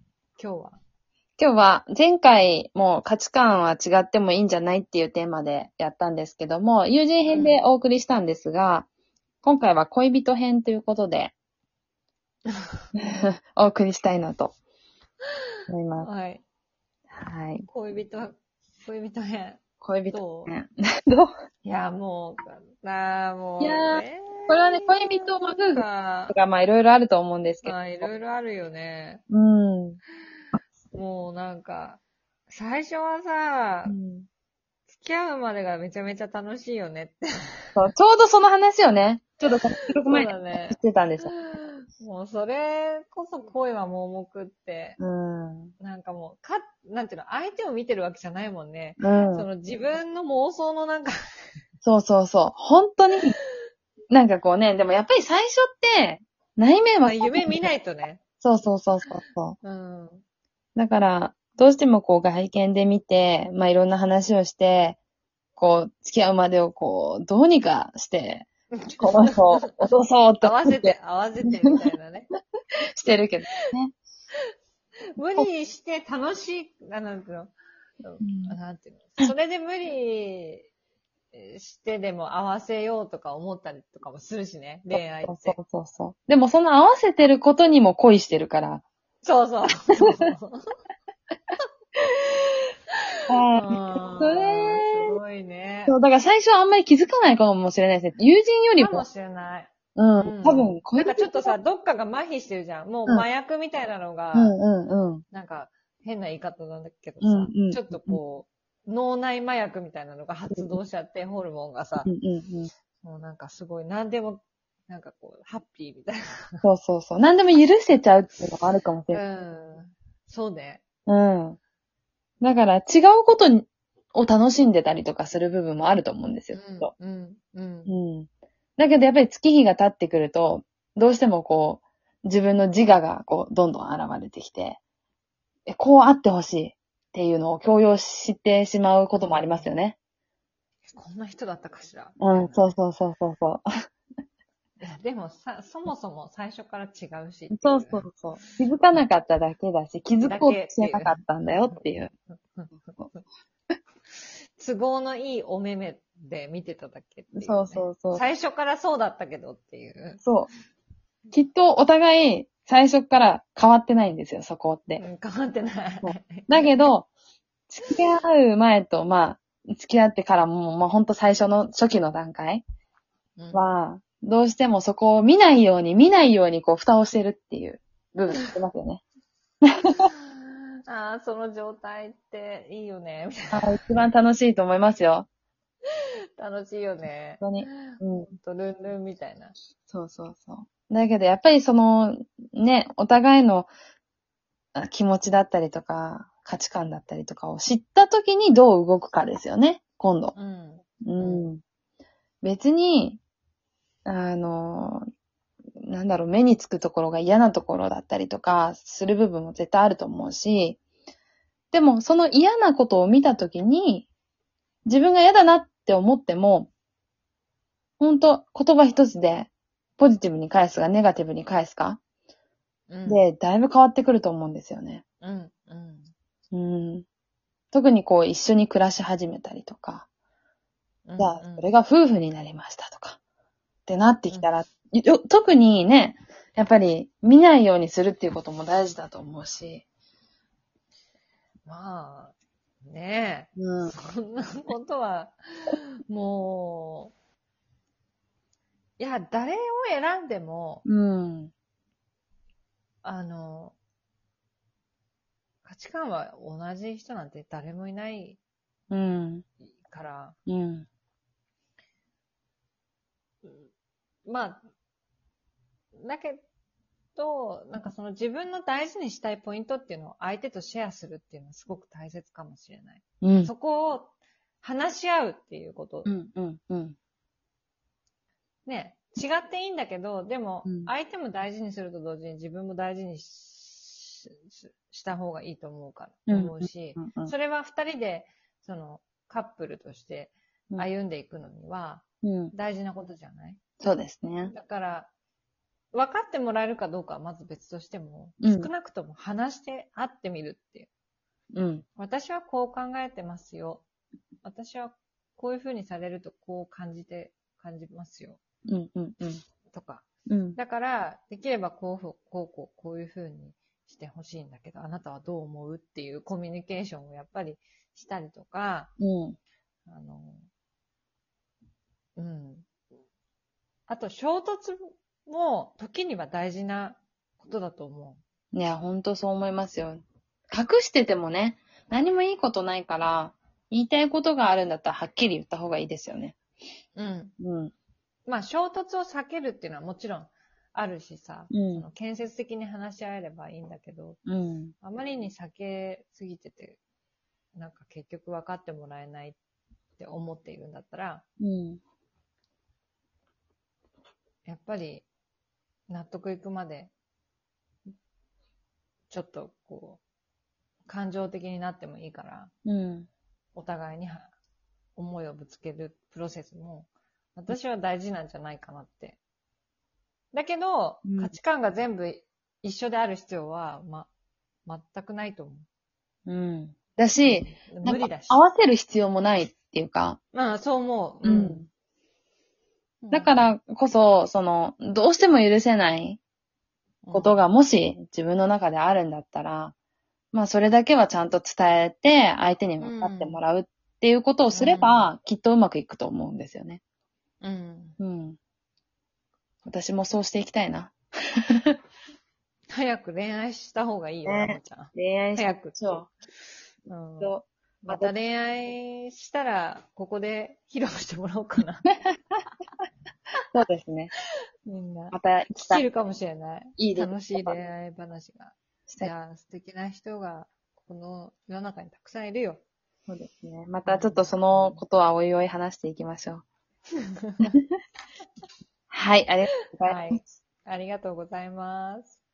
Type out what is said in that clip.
日は今日は前回も価値観は違ってもいいんじゃないっていうテーマでやったんですけども、友人編でお送りしたんですが、今回は恋人編ということ で、お送りしたいなと思います。はい。はい。恋人、恋人編。恋人どう編。どういや、もう、なあ、もう、いやーねこれはね、恋人まあ夫婦かと。か、まあいろいろあると思うんですけど。まあ、いろいろあるよね。うん。もうなんか、最初はさ、付き合うまでがめちゃめちゃ楽しいよねって。そうちょうどその話をね、ちょっとこの収録前にそうだねしてたんですよ。もうそれこそ恋は盲目って、うん。うん。なんかもう、か、なんていうの、相手を見てるわけじゃないもんね。そその自分の妄想のなんうか、そうそう。本当に、なんかこうね、でもやっぱり最初って、内面は、夢見ないとね。そうそうそうそうそう。 うん。だから、どうしてもこう外見で見て、まあいろんな話をして、こう、付き合うまでをこう、どうにか して、この人を落とそうと合わせて、合わせてみたいなね。してるけど。無理して楽しい、あなん ていうの、なんていうの、それで無理してでも合わせようとか思ったりとかもするしね、恋愛そうってそ。うそうそう。でもその合わせてることにも恋してるから。そうそう。それすごいね。そう、だから最初はあんまり気づかないかもしれないですね。友人よりかもも、しれない。うん、うん多分恋なんかちょっとさ、どっかが麻痺してるじゃん。もう麻薬みたいなのが、うんうんうん。なんか変な言い方なんだけどうさんうん、ちょっとこう、脳内麻薬みたいなのが発動しちゃって、ホルモンがさう、んうんうん。もうなんかすごい、なんでも、なんかこう、ハッピーみたいそうそうそう。何でも許せちゃうっていうのがあるかもしれない。な。うん。そうね。うん。だから違うことにを楽しんでたりとかする部分もあると思うんですよ、きっと。うん。うんう。ん。だけどやっぱり月日が経ってくると、どうしてもこう、自分の自我がこう、どんどん現れてきて、えこうあってほしいっていうのを強要してしまうこともありますよね。こんな人だったかしら。うん、そうそうそうそうそう。いやでもさ、そもそも最初から違うし。そうそうそう。気づかなかっただけだし、気づこうとしてなかったんだよっていう。都合のいいお目目で見てただけっていねそうそうそう最初からそうだったけどっていう。そう。きっとお互い最初から変わってないんですよ、そこって。うん変わってないそ。だけど、付き合う前と、まあ、付き合ってからも、まあほんと最初の初期の段階うんは、どうしてもそこを見ないように見ないようにこう蓋をしてるっていう部分がありますよね。ああ、その状態っていいよね。 みたい あ一番楽しいと思いますよ。な楽しいよね。本当に。うん。ほんとルンルンみたいな。そうそうそう。だけどやっぱりその、ね、お互いのあ気持ちだったりとか、価値観だったりとかを知った時にどう動くかですよね、今度。うん。うん。別に、あの、なんだろう、目につくところが嫌なところだったりとか、する部分も絶対あると思うし、でも、その嫌なことを見たときに、自分が嫌だなって思っても、ほんと、言葉一つで、ポジティブに返すか、ネガティブに返すか、うん、で、だいぶ変わってくると思うんですよね。うん、うん。うん。特にこう、一緒に暮らし始めたりとか、うんじゃあ、それが、が夫婦になりましたとか、ってなってきたら、よ特にね、やっぱり見ないようにするっていうことも大事だと思うし。まあ、ねうんえ、。そんなことは、もう、いや、誰を選んでも、うん。あの、価値観は同じ人なんて誰もいないうん。から、うん。まあ、だけど、なんかその自分の大事にしたいポイントっていうのを相手とシェアするっていうのはすごく大切かもしれない。うん。そこを話し合うっていうこと。うん。うん。うん。ね、違っていいんだけど、でもうん、相手も大事にすると同時に自分も大事にししした方がいいと思うから、うん思うし、うんそれは二人で、その、カップルとしてうん歩んでいくのにはうん。大事なことじゃない、そうですね。だから、分かってもらえるかどうかはまず別としても、うん少なくとも話して会ってみるっていう。うん。私はこう考えてますよ。私はこういう風にされるとこう感じて、感じますよ。うん。うん。うん。とか。うん。だから、できればこうふ、こう、こう、こういう風にしてほしいんだけど、あなたはどう思うっていうコミュニケーションをやっぱりしたりとか、うん。あの、うん。あと衝突も時には大事なことだと思いや、ほんとそう思いますよ。隠しててもね、何もいいことないから、言いたいことがあるんだったらはっきり言った方がいいですよね。う。うん。うん。まあ衝突を避けるっていうのはもちろんあるしさ、うんその建設的に話し合えればいいんだけど、うん。あまりに避けすぎてて、なんか結局分かってもらえないって思っているんだったら、うん。やっぱり納得いくまで、ちょっとこう、感情的になってもいいから、うん。お互いには思いをぶつけるプロセスも、私は大事なんじゃないかなって。だけど、うん価値観が全部一緒である必要は、ま、全くないと思う。うん。だし、無理だし合。わせる必要もないっていうか、まあ、そう思う。うん。だか、らこそ、その、どうしても許せないことが、がもし自分の中であるんだったら、まあそれだけはちゃんと伝えて、相手に分かってもらうっていうことをすれば、きっとうまくいくと思うんですよね。うん。うん。私もそうしていきたいな。早く恋愛した方がいいよ、ねラムちゃん。恋愛早く。。そうんう。。とまた恋愛したら、ここで披露してもらおう かな。そうですね。みんな。また来聞たけい。るかもしれない。いいです楽しい恋愛話が。しじたいゃあ、素敵な人が、この世の中にたくさんいるよ。そうですね。またちょっとそのことはおいおい話していきましょう。はい、ありがとうございます。はい。ありがとうございます。